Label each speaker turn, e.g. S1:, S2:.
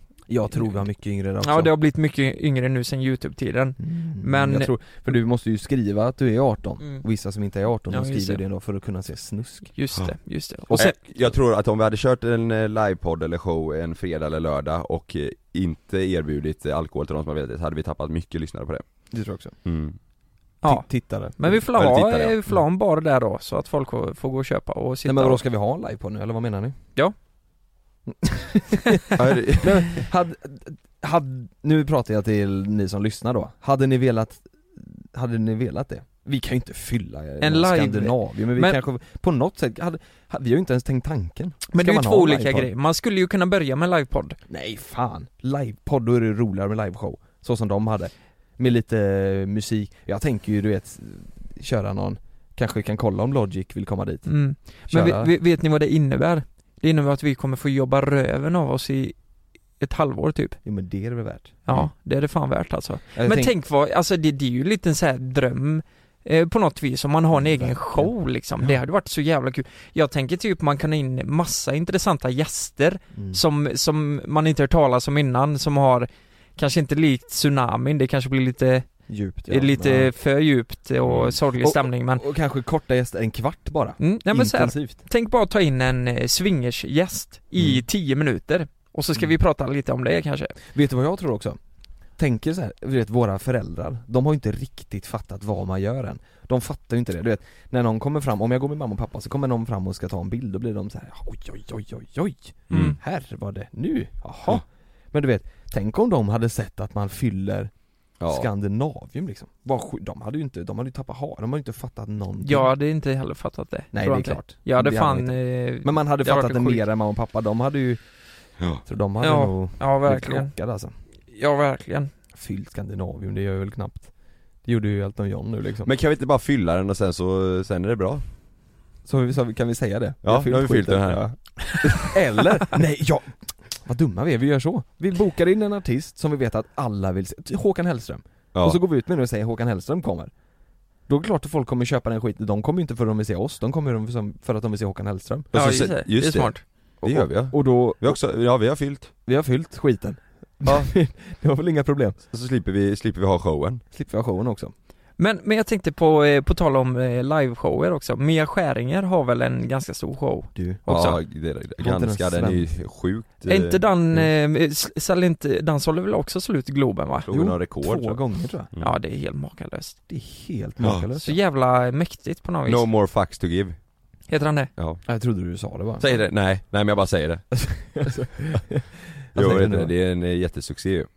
S1: Jag tror vi har mycket yngre där också.
S2: ja det har blivit mycket yngre nu sen Youtube-tiden
S1: Mm,
S2: Men-
S1: jag tror, för du måste ju skriva att du är 18
S2: Mm.
S1: och vissa som inte är 18
S2: Ja,
S1: de
S2: just
S1: skriver
S2: det. Eh.
S1: det då för att kunna se snusk
S2: Just det, just det. Och
S3: och
S2: sen,
S3: Eh, Jag tror att om vi hade kört en eh, livepodd eller show en fredag eller lördag och eh, inte erbjudit eh, alkohol till de som har velat det, så hade vi tappat mycket lyssnare på det
S1: Det tror jag också
S3: mm.
S2: ja.
S1: Tittare Mm.
S2: Men vi får
S3: Eller
S2: la-
S3: tittare, ja.
S2: eh, vi får la en bar där då så att folk får, får gå och köpa och sitta
S1: Nej men vadå,
S2: och-
S1: ska vi ha en live på nu eller vad menar ni?
S3: Ja, är det-
S1: Nej, men, hade, hade, nu pratar jag till ni som lyssnar då, hade ni velat, hade ni velat det? Vi kan ju inte fylla en
S2: live-
S1: Skandinavien men vi
S2: Men-
S1: kanske, på något sätt, hade, ha- vi har ju inte ens tänkt tanken
S2: Men det
S1: Ska
S2: är ju
S1: man
S2: två
S1: ha en
S2: olika
S1: livepodd?
S2: grejer, man skulle ju kunna börja med livepodd
S1: Nej fan, livepodd, då är det roligare med liveshow, så som de hade Med lite eh, musik, jag tänker ju du vet, köra någon, kanske vi kan kolla om Logic vill komma dit
S2: mm. Men
S1: Köra.
S2: vet, vet- vet ni vad det innebär? Det innebär att vi kommer få jobba röven av oss i ett halvår typ
S1: Jo men det är det väl värt?
S2: Ja, det är det fan värt alltså
S1: Mm. Jag
S2: men
S1: tänk-
S2: tänk vad, alltså det, det är ju en liten så här dröm eh, på något vis, om man
S1: Mm,
S2: har en egen show liksom. Det hade varit så jävla kul. Jag tänker typ man kan ha in massa intressanta gäster
S1: Mm.
S2: som, som man inte hört talas om innan, som har Kanske inte likt tsunamin, det kanske blir lite,
S1: Djupt
S2: är lite för djupt
S3: Mm.
S2: och sorglig
S1: Och-
S2: stämning men,
S1: Och kanske korta gäster, en kvart bara.
S2: mm, nej, men så här,
S1: Intensivt.
S2: Tänk bara att ta in en eh, swingersgäst i
S1: Mm.
S2: 10 minuter och så ska vi prata lite om det kanske.
S1: Vet du vad jag tror också? Tänker så här, du vet våra föräldrar, de har ju inte riktigt fattat vad man gör än De fattar ju inte det, du vet När någon kommer fram, om jag går med mamma och pappa så kommer någon fram och ska ta en bild, då blir de så här, oj oj oj oj oj
S2: Mm.
S1: Här var det nu, jaha Men du vet, tänk om de hade sett att man fyller
S3: Ja.
S1: Skandinavium liksom Vad sj- De hade ju inte, de hade ju tappat har, de hade ju inte fattat någonting
S2: Jag hade inte heller fattat det.
S1: Mm. Nej
S2: tror
S1: det är
S2: jag inte.
S1: klart
S2: Jag hade
S1: Det
S2: fan...
S1: inte.
S2: eh,
S1: Men man hade
S2: det hade
S1: fattat det
S2: varit sjukt.
S1: mer än mamma och pappa, de hade ju
S3: Ja.
S1: Så de hade
S2: Ja,
S1: nog
S2: Ja
S1: blivit
S2: verkligen.
S1: chockade alltså
S2: Ja verkligen.
S1: Fyllt Skandinavium, det gör jag väl knappt Det gjorde ju Elton John nu liksom
S3: Men kan vi inte bara fylla den och sen så, sen är det bra?
S1: Så, så kan vi säga det?
S3: Ja, nu har vi fyllt den här.
S1: Ja. Eller, nej ja, vad dumma vi är, vi gör så. Vi bokar in en artist som vi vet att alla vill se, Ty- Håkan Hellström.
S3: Ja.
S1: Och så går vi ut med det och säger Håkan Hellström kommer. Då är det klart att folk kommer köpa den skiten, de kommer ju inte för att de vill se oss, de kommer ju som- för att de vill se Håkan Hellström.
S3: Och
S2: Ja,
S3: så
S2: just
S3: se-
S2: det.
S3: just
S2: det är
S3: det.
S2: smart.
S3: det gör vi ja.
S1: Och då,
S3: Vi har också, ja vi har fyllt.
S1: vi har fyllt skiten.
S3: Ja.
S1: det var väl inga problem.
S3: Så slipper vi, slipper vi ha showen.
S1: Slipper vi ha showen också.
S2: Men, men jag tänkte på, eh, på tal om eh, liveshower också. Mia Skäringer har väl en ganska stor show
S1: Du,
S2: också?
S3: Ja, det, det,
S1: Var inte
S3: ganska,
S1: den
S3: den är ju sjukt...
S2: Är inte den,
S1: eh,
S2: eh, s- säljer inte, den sålde väl också slut Globen va?
S3: Slog
S1: Jo,
S3: några rekord
S1: två
S3: tror jag.
S1: gånger tror jag.
S3: Mm.
S2: Ja det är helt makalöst.
S1: Det är helt
S3: Ja.
S1: makalöst.
S2: Så jävla mäktigt på något vis.
S3: No more fucks to give.
S2: Heter han det?
S3: Ja.
S1: Jag trodde du sa det bara. Alltså.
S3: Säg det, nej, nej men jag bara säger det.
S1: Jag
S3: Jo,
S1: säger det
S3: det,
S1: nu.
S3: det är en eh, jättesuccé ju.